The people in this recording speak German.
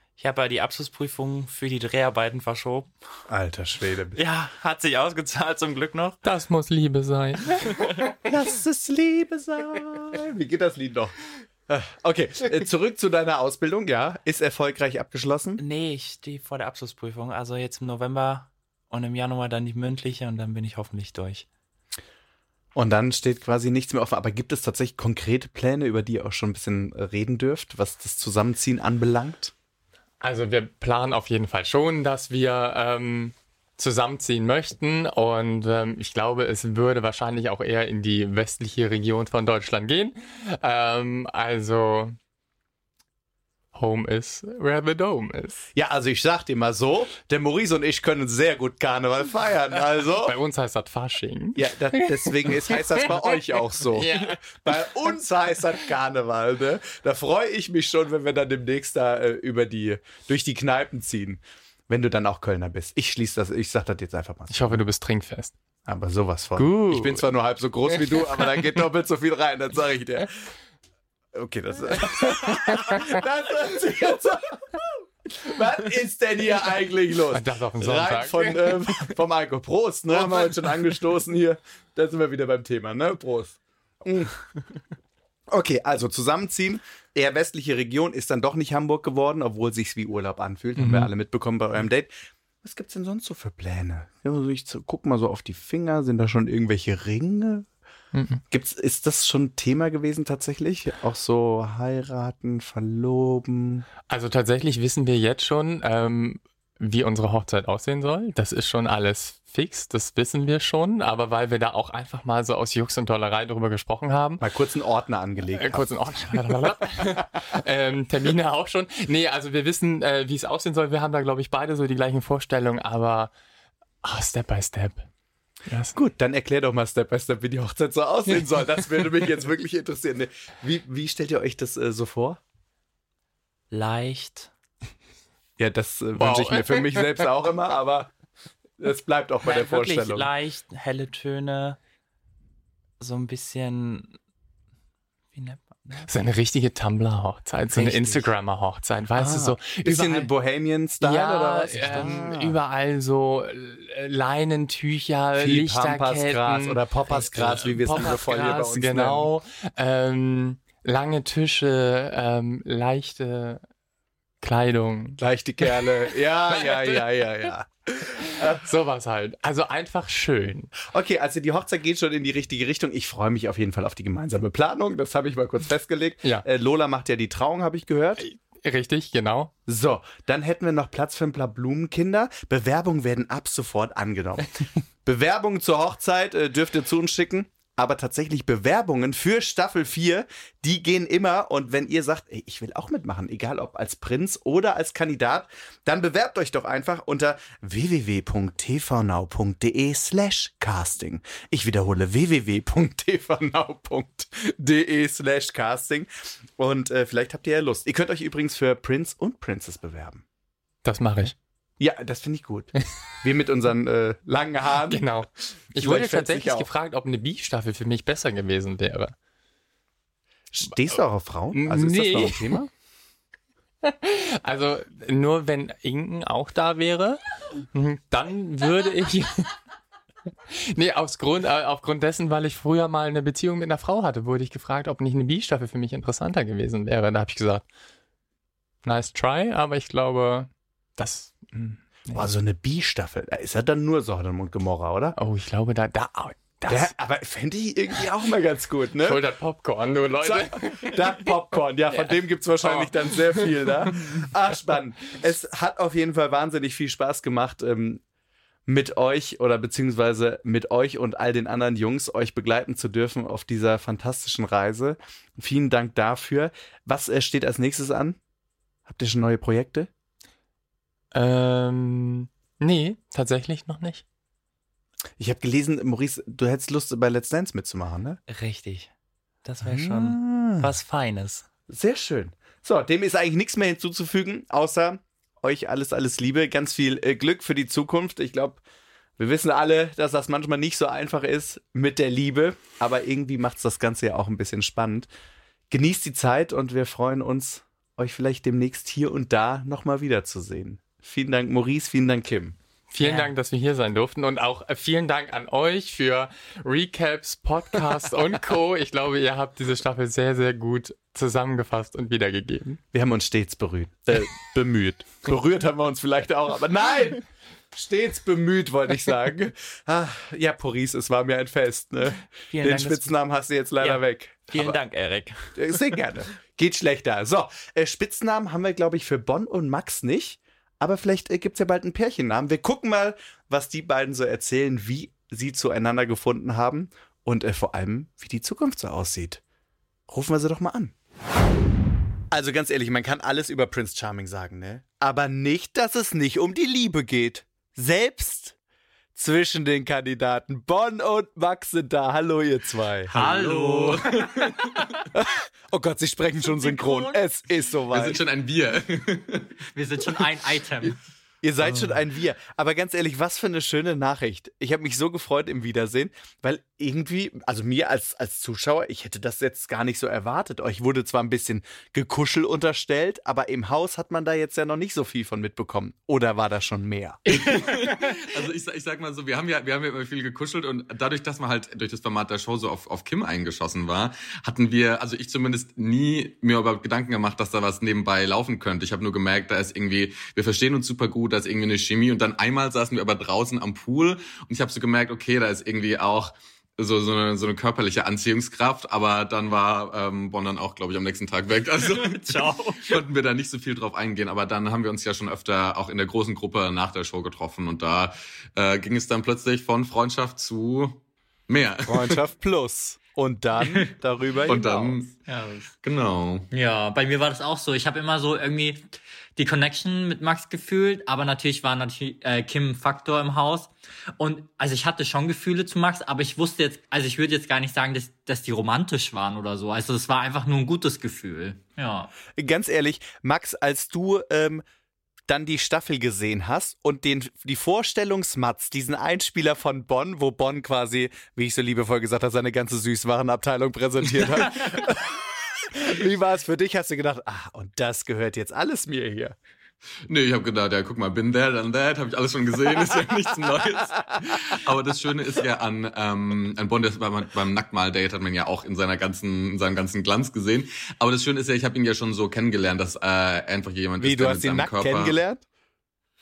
ich habe ja die Abschlussprüfung für die Dreharbeiten verschoben. alter Schwede. Ja, hat sich ausgezahlt zum Glück noch. Das muss Liebe sein. Lass es Liebe sein. Wie geht das Lied noch? Äh, Okay, äh, zurück zu deiner Ausbildung, ja. Ist erfolgreich abgeschlossen. Nee, ich stehe vor der Abschlussprüfung. Also jetzt im November und im Januar dann die mündliche und dann bin ich hoffentlich durch. Und dann steht quasi nichts mehr offen. Aber gibt es tatsächlich konkrete Pläne, über die ihr auch schon ein bisschen reden dürft, was das Zusammenziehen anbelangt? Also wir planen auf jeden Fall schon, dass wir ähm, zusammenziehen möchten und ähm, ich glaube, es würde wahrscheinlich auch eher in die westliche Region von Deutschland gehen. Ähm, also Home is where the dome is. Ja, also ich sag dir mal so, der Maurice und ich können sehr gut Karneval feiern. Also. Bei uns heißt das Fasching. Ja, das, deswegen ist, heißt das bei euch auch so. Ja. Bei uns heißt das Karneval, ne? Da freue ich mich schon, wenn wir dann demnächst da äh, über die, durch die Kneipen ziehen. Wenn du dann auch Kölner bist. Ich schließe das, ich sag das jetzt einfach mal. so. Ich hoffe, du bist trinkfest. Aber sowas von. Gut. Ich bin zwar nur halb so groß wie du, aber da geht doppelt so viel rein, das sage ich dir. Okay, das, das jetzt so. Was ist denn hier eigentlich los? Das auf den Rein Sonntag. von, äh, vom Alkohol. Prost, ne? Haben wir heute schon angestoßen hier. Da sind wir wieder beim Thema, ne? Prost. Okay, also zusammenziehen. Eher westliche Region ist dann doch nicht Hamburg geworden, obwohl sich's wie Urlaub anfühlt. Haben wir alle mitbekommen bei eurem Date. Was gibt's denn sonst so für Pläne? Ich guck mal so auf die Finger. Sind da schon irgendwelche Ringe? Gibt's, ist das schon ein Thema gewesen tatsächlich? Auch so heiraten, verloben? Also tatsächlich wissen wir jetzt schon, ähm, wie unsere Hochzeit aussehen soll. Das ist schon alles fix, das wissen wir schon. Aber weil wir da auch einfach mal so aus Jux und Tollerei drüber gesprochen haben, Mal kurz einen Ordner angelegt. Äh, kurz in Ordnung. ähm, Termine auch schon. Nee, also wir wissen, äh, wie es aussehen soll. Wir haben da, glaube ich, beide so die gleichen Vorstellungen, aber ah, Step by Step. Das, Gut, dann erklär doch mal Step by Step, wie die Hochzeit so aussehen soll. Das würde mich jetzt wirklich interessieren. Nee, Wie, wie stellt ihr euch das äh, so vor? Leicht. Ja, das äh, Wow. wünsche ich mir für mich selbst auch immer, aber es bleibt auch bei der wirklich Vorstellung. leicht, helle Töne, so ein bisschen, wie nennt man das? so eine richtige Tumblr-Hochzeit, so eine. Instagrammer-Hochzeit, weißt du, so Bisschen Bohemian-Style ja, oder was? ähm, Ah. überall so äh, Leinentücher, Viel Lichterketten. Pampasgras oder Poppersgras, wie wir es liebevoll hier bei Poppersgras, uns genau. Ähm, lange Tische, ähm, leichte Kleidung, Leichte Kerle. Ja, ja, ja, ja, ja. sowas halt. Also einfach schön. Okay, also die Hochzeit geht schon in die richtige Richtung. Ich freue mich auf jeden Fall auf die gemeinsame Planung. Das habe ich mal kurz festgelegt. Ja. Äh, Lola macht ja die Trauung, habe ich gehört. Richtig, genau. So, dann hätten wir noch Platz für ein paar Blumenkinder. Bewerbungen werden ab sofort angenommen. Bewerbungen zur Hochzeit äh, dürft ihr zu uns schicken. Aber tatsächlich Bewerbungen für Staffel 4, die gehen immer. Und wenn ihr sagt, ich will auch mitmachen, egal ob als Prinz oder als Kandidat, dann bewerbt euch doch einfach unter www.tvnow.de slash casting. Ich wiederhole www.tvnow.de slash casting. Und äh, vielleicht habt ihr ja Lust. Ihr könnt euch übrigens für Prince und Princess bewerben. Das mache ich. Ja, das finde ich gut. Wir mit unseren äh, langen Haaren. Genau. Ich wurde tatsächlich gefragt, ob eine B-Staffel für mich besser gewesen wäre. Stehst du auch auf Frauen? Also ist Nee. das noch ein Thema? Also nur wenn Inken auch da wäre, mhm, dann würde ich. nee, aus Grund, äh, aufgrund dessen, weil ich früher mal eine Beziehung mit einer Frau hatte, wurde ich gefragt, ob nicht eine B-Staffel für mich interessanter gewesen wäre. Da habe ich gesagt, nice try, aber ich glaube, das. Mh, nee. Boah, so eine B-Staffel. Da ist ja dann nur Sodom und Gomorra, oder? Oh, ich glaube, da, da, oh, das Ja, aber fände ich irgendwie auch mal ganz gut, ne? holt das Popcorn, du Leute. Das Popcorn, ja, von dem gibt's wahrscheinlich Oh. dann sehr viel, ne? Ah, spannend. Es hat auf jeden Fall wahnsinnig viel Spaß gemacht, ähm, mit euch oder beziehungsweise mit euch und all den anderen Jungs euch begleiten zu dürfen auf dieser fantastischen Reise. Vielen Dank dafür. Was äh, steht als nächstes an? Habt ihr schon neue Projekte? Ähm, nee, tatsächlich noch nicht. Ich habe gelesen, Maurice, du hättest Lust, bei Let's Dance mitzumachen, ne? Richtig. Das wäre schon Ah. was Feines. Sehr schön. So, dem ist eigentlich nichts mehr hinzuzufügen, außer euch alles, alles Liebe, ganz viel äh, Glück für die Zukunft. Ich glaube, wir wissen alle, dass das manchmal nicht so einfach ist mit der Liebe, aber irgendwie macht es das Ganze ja auch ein bisschen spannend. Genießt die Zeit und wir freuen uns, euch vielleicht demnächst hier und da nochmal wiederzusehen. Vielen Dank, Maurice, vielen Dank, Kim. Vielen Ja. Dank, dass wir hier sein durften und auch äh, vielen Dank an euch für Recaps, Podcasts und Co. Ich glaube, ihr habt diese Staffel sehr, sehr gut zusammengefasst und wiedergegeben. Wir haben uns stets berührt, äh, bemüht. Berührt haben wir uns vielleicht auch, aber nein! Stets bemüht, wollte ich sagen. Ah, ja, Maurice, es war mir ein Fest. Ne? Vielen Den Dank, Spitznamen hast du jetzt leider Ja. weg. Vielen Aber- Dank, Erik. Äh, Sehr gerne. Geht schlechter. So, äh, Spitznamen haben wir, glaube ich, für Bonn und Max nicht. Aber vielleicht äh, gibt's ja bald einen Pärchennamen. Wir gucken mal, was die beiden so erzählen, wie sie zueinander gefunden haben und äh, vor allem, wie die Zukunft so aussieht. Rufen wir sie doch mal an. Also ganz ehrlich, man kann alles über Prince Charming sagen, ne? Aber nicht, dass es nicht um die Liebe geht. Selbst zwischen den Kandidaten Bonn und Max sind da. Hallo, ihr zwei. Hallo. Oh Gott, sie sprechen schon synchron. Synchron? Es ist Wir soweit. sind schon ein Wir. Wir sind schon ein Item. Ihr seid schon ein Wir. Aber ganz ehrlich, was für eine schöne Nachricht. Ich habe mich so gefreut im Wiedersehen, weil irgendwie, also mir als, als Zuschauer, ich hätte das jetzt gar nicht so erwartet. Euch wurde zwar ein bisschen gekuschel unterstellt, aber im Haus hat man da jetzt ja noch nicht so viel von mitbekommen. Oder war da schon mehr? Also ich, sag- ich sag mal so, wir haben ja, wir haben ja immer viel gekuschelt und dadurch, dass man halt durch das Format der Show so auf, auf Kim eingeschossen war, hatten wir, also ich zumindest nie mir überhaupt Gedanken gemacht, dass da was nebenbei laufen könnte. Ich habe nur gemerkt, da ist irgendwie, wir verstehen uns super gut, da ist irgendwie eine Chemie und dann einmal saßen wir aber draußen am Pool und ich habe so gemerkt, okay, da ist irgendwie auch so, so, eine, so eine körperliche Anziehungskraft, aber dann war ähm, Bonn dann auch, glaube ich, am nächsten Tag weg. Also Ciao. konnten wir da nicht so viel drauf eingehen, aber dann haben wir uns ja schon öfter auch in der großen Gruppe nach der Show getroffen und da äh, ging es dann plötzlich von Freundschaft zu mehr. Freundschaft plus. Und dann darüber Und hinaus. dann, Ja, genau. ja, bei mir war das auch so. Ich habe immer so irgendwie die Connection mit Max gefühlt, aber natürlich war natürlich äh, Kim Faktor im Haus. Und also ich hatte schon Gefühle zu Max, aber ich wusste jetzt, also ich würde jetzt gar nicht sagen, dass, dass die romantisch waren oder so. Also es war einfach nur ein gutes Gefühl. Ja. Ganz ehrlich, Max, als du ähm, dann die Staffel gesehen hast und den, die Vorstellungsmatz, diesen Einspieler von Bonn, wo Bonn quasi, wie ich so liebevoll gesagt habe, seine ganze Süßwarenabteilung präsentiert hat. wie war es für dich? Hast du gedacht, ah, und das gehört jetzt alles mir hier? Nee, ich habe gedacht, ja, guck mal, bin there, done that, habe ich alles schon gesehen, ist ja nichts Neues. Aber das Schöne ist ja an, ähm, an Bond, das beim, beim Nacktmal-Date hat man ja auch in seiner ganzen, in seinem ganzen Glanz gesehen. Aber das Schöne ist ja, ich habe ihn ja schon so kennengelernt, dass äh, einfach jemand Wie, ist, du der hast mit ihn seinem nackt Körper... kennengelernt?